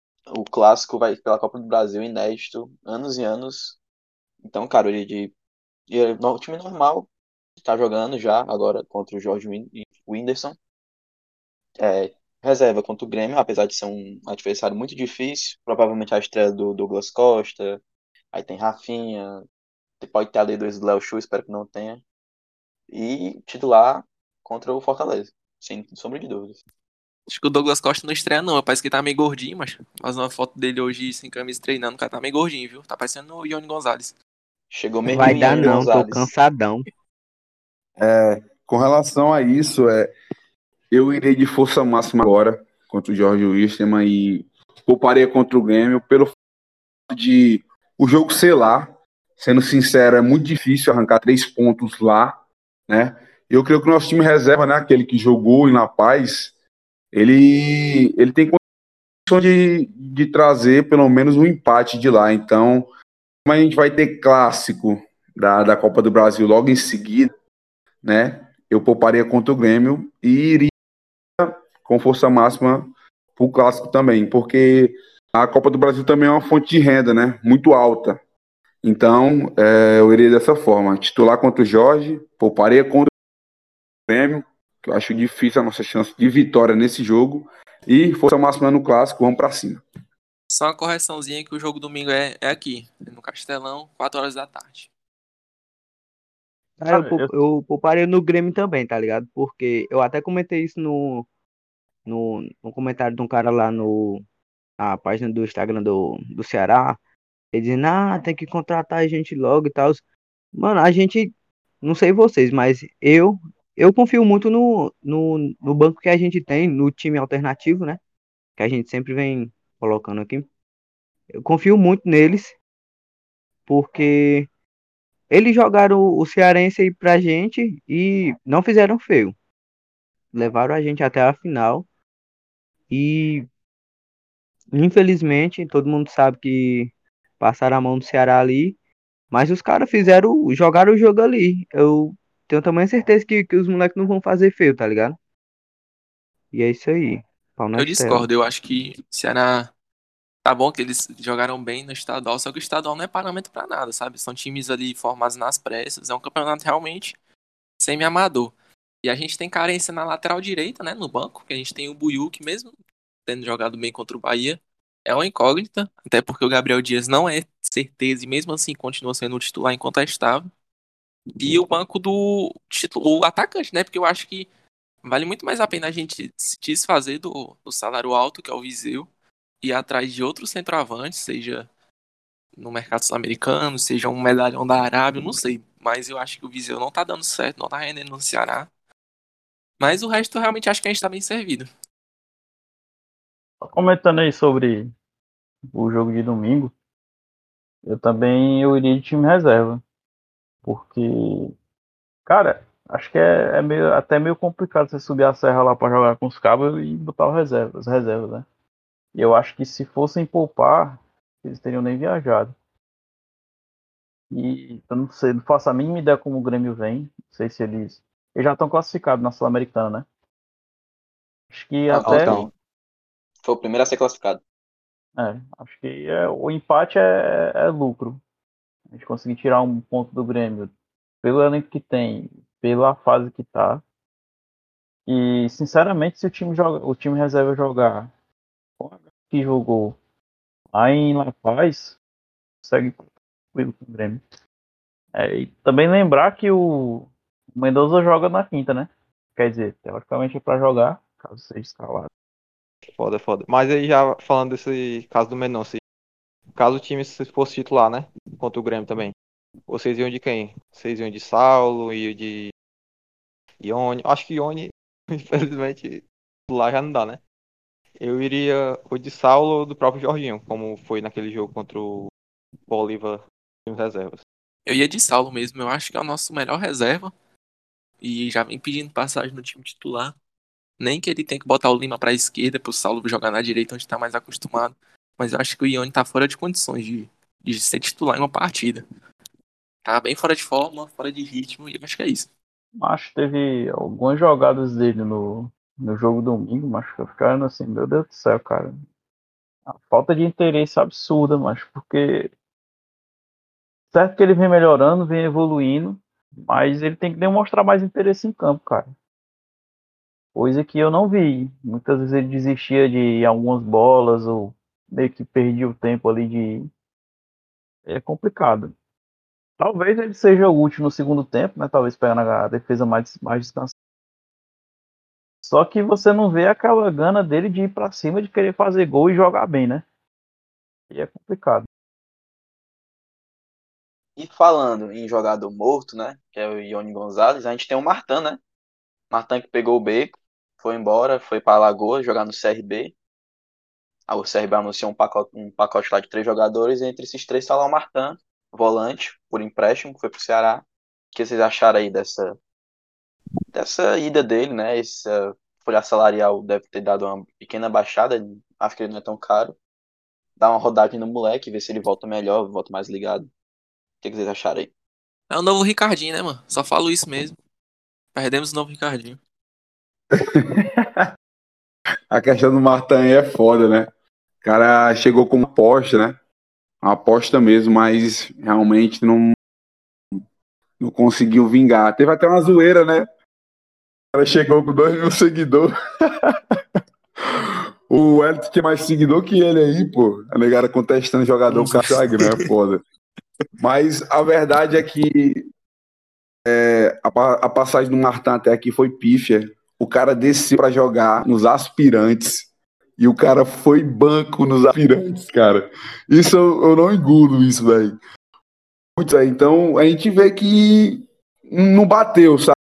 o clássico vai pela Copa do Brasil inédito, anos e anos. Então, cara, de, de, de- no- o time normal tá jogando já agora contra o Jorge Win- Whindersson. É, reserva contra o Grêmio, apesar de ser um adversário muito difícil. Provavelmente a estreia do Douglas Costa. Aí tem Rafinha. Pode ter a dois do Léo Chu, espero que não tenha. E titular contra o Fortaleza, sem sombra de dúvidas. Acho que o Douglas Costa não estreia, não. Parece que tá meio gordinho, mas faz uma foto dele hoje sem camisa treinando. O cara tá meio gordinho, viu? Tá parecendo o Ione Gonzalez. Chegou meio Vai dar não, tô cansadão. É, com relação a isso, é, eu irei de força máxima agora contra o Jorge Wilstermann e pouparia contra o Grêmio pelo fato de o jogo ser lá. Sendo sincero, é muito difícil arrancar três pontos lá, né? Eu creio que o nosso time reserva, né, aquele que jogou em La Paz, ele, ele tem condição de, de trazer pelo menos um empate de lá. Então, como a gente vai ter clássico da, da Copa do Brasil logo em seguida, né? Eu pouparia contra o Grêmio e iria com força máxima para o clássico também, porque a Copa do Brasil também é uma fonte de renda, né? Muito alta. Então, é, eu iria dessa forma: titular contra o Jorge, pouparia contra o Grêmio, que eu acho difícil a nossa chance de vitória nesse jogo, e força máxima no clássico, vamos para cima. Só uma correçãozinha que o jogo domingo é, é aqui, no Castelão, 4 horas da tarde. Cara, eu, eu pouparia no Grêmio também, tá ligado? Porque eu até comentei isso no, no, no comentário de um cara lá no na página do Instagram do, do Ceará. Ele dizendo, ah, tem que contratar a gente logo e tal. Mano, a gente, não sei vocês, mas eu eu confio muito no, no, no banco que a gente tem, no time alternativo, né? Que a gente sempre vem colocando aqui. Eu confio muito neles, porque eles jogaram o Cearense aí pra gente e não fizeram feio. Levaram a gente até a final. E infelizmente, todo mundo sabe que passaram a mão do Ceará ali. Mas os caras fizeram, jogaram o jogo ali. Eu tenho também certeza que, que os moleques não vão fazer feio, tá ligado? E é isso aí. Pau na Eu tela. discordo, eu acho que o Ceará. Tá bom que eles jogaram bem no estadual, só que o estadual não é parâmetro pra nada, sabe? São times ali formados nas pressas, é um campeonato realmente semi-amador. E a gente tem carência na lateral direita, né? No banco, que a gente tem o Buiu, que mesmo tendo jogado bem contra o Bahia, é uma incógnita, até porque o Gabriel Dias não é certeza e mesmo assim continua sendo o titular incontestável. E o banco do titu- o atacante, né? Porque eu acho que vale muito mais a pena a gente se desfazer do, do salário alto, que é o Viseu, e atrás de outros centroavantes, seja no mercado sul-americano, seja um medalhão da Arábia, não sei. Mas eu acho que o Viseu não tá dando certo, não tá rendendo no Ceará. Mas o resto eu realmente acho que a gente tá bem servido. Comentando aí sobre o jogo de domingo, eu também eu iria de time reserva. Porque, cara, acho que é, é meio, até meio complicado você subir a serra lá pra jogar com os cabos e botar o reserva, as reservas, né? E eu acho que se fossem poupar, eles teriam nem viajado. E eu não sei, não faço a mínima ideia como o Grêmio vem. Não sei se eles. Eles já estão classificados na Sul-Americana, né? Acho que Ah, até. então. Foi o primeiro a ser classificado. É, acho que é, o empate é, é lucro. A gente conseguir tirar um ponto do Grêmio pelo elenco que tem, pela fase que tá. E sinceramente, se o time joga, o time reserva jogar com a que jogou lá em La Paz, consegue tranquilo com o Grêmio. É, e também lembrar que o Mendoza joga na quinta, né? Quer dizer, teoricamente é pra jogar, caso seja escalado. Foda, foda. Mas aí já falando desse caso do Mendonça, caso o time se fosse titular, né? Contra o Grêmio também. Vocês iam de quem? Vocês iam de Saulo, iam de Ione. Acho que Ione, infelizmente, lá já não dá, né? Eu iria ou de Saulo ou do próprio Jorginho, como foi naquele jogo contra o Bolívar em reservas. Eu ia de Saulo mesmo, eu acho que é o nosso melhor reserva. E já vem pedindo passagem no time titular. Nem que ele tenha que botar o Lima pra esquerda pro Saulo jogar na direita, onde tá mais acostumado. Mas eu acho que o Ione tá fora de condições de, de ser titular em uma partida. Tá bem fora de forma, fora de ritmo, e acho que é isso. Acho que teve algumas jogadas dele no, no jogo domingo, mas eu ficando assim, meu Deus do céu, cara. A falta de interesse absurda, mas porque certo que ele vem melhorando, vem evoluindo, mas ele tem que demonstrar mais interesse em campo, cara. Coisa que eu não vi. Muitas vezes ele desistia de algumas bolas ou meio que perdia o tempo ali de. É complicado. Talvez ele seja útil no segundo tempo, né? Talvez pegando a defesa mais, mais descansada. Só que você não vê aquela gana dele de ir pra cima, de querer fazer gol e jogar bem, né? E é complicado. E falando em jogador morto, né? Que é o Ione Gonzalez, a gente tem o Martan, né? Martan que pegou o beco, foi embora, foi pra Alagoas jogar no CRB. Aí o CRB anunciou um pacote, um pacote lá de três jogadores, e entre esses três está lá o Martan, volante, por empréstimo, que foi pro Ceará. O que vocês acharam aí dessa, dessa ida dele, né? Essa folha salarial deve ter dado uma pequena baixada, acho que ele não é tão caro. Dá uma rodagem no moleque, ver se ele volta melhor, volta mais ligado. O que vocês acharam aí? É o novo Ricardinho, né, mano? Só falo isso mesmo. Perdemos o novo Ricardinho. A questão do Martin é foda, né? O cara chegou com uma aposta, né? Aposta mesmo, mas realmente não, não conseguiu vingar. Teve até uma zoeira, né? Cara chegou com 2 mil seguidores. o Elton tinha mais seguidor que ele aí, pô. A negara contestando jogador com Instagram, é foda. Mas a verdade é que é, a, a passagem do Martin até aqui foi pífia. O cara desceu pra jogar nos aspirantes e o cara foi banco nos aspirantes, cara. Isso eu, eu não engulo isso, velho. Muito, velho. Então a gente vê que não bateu, sabe?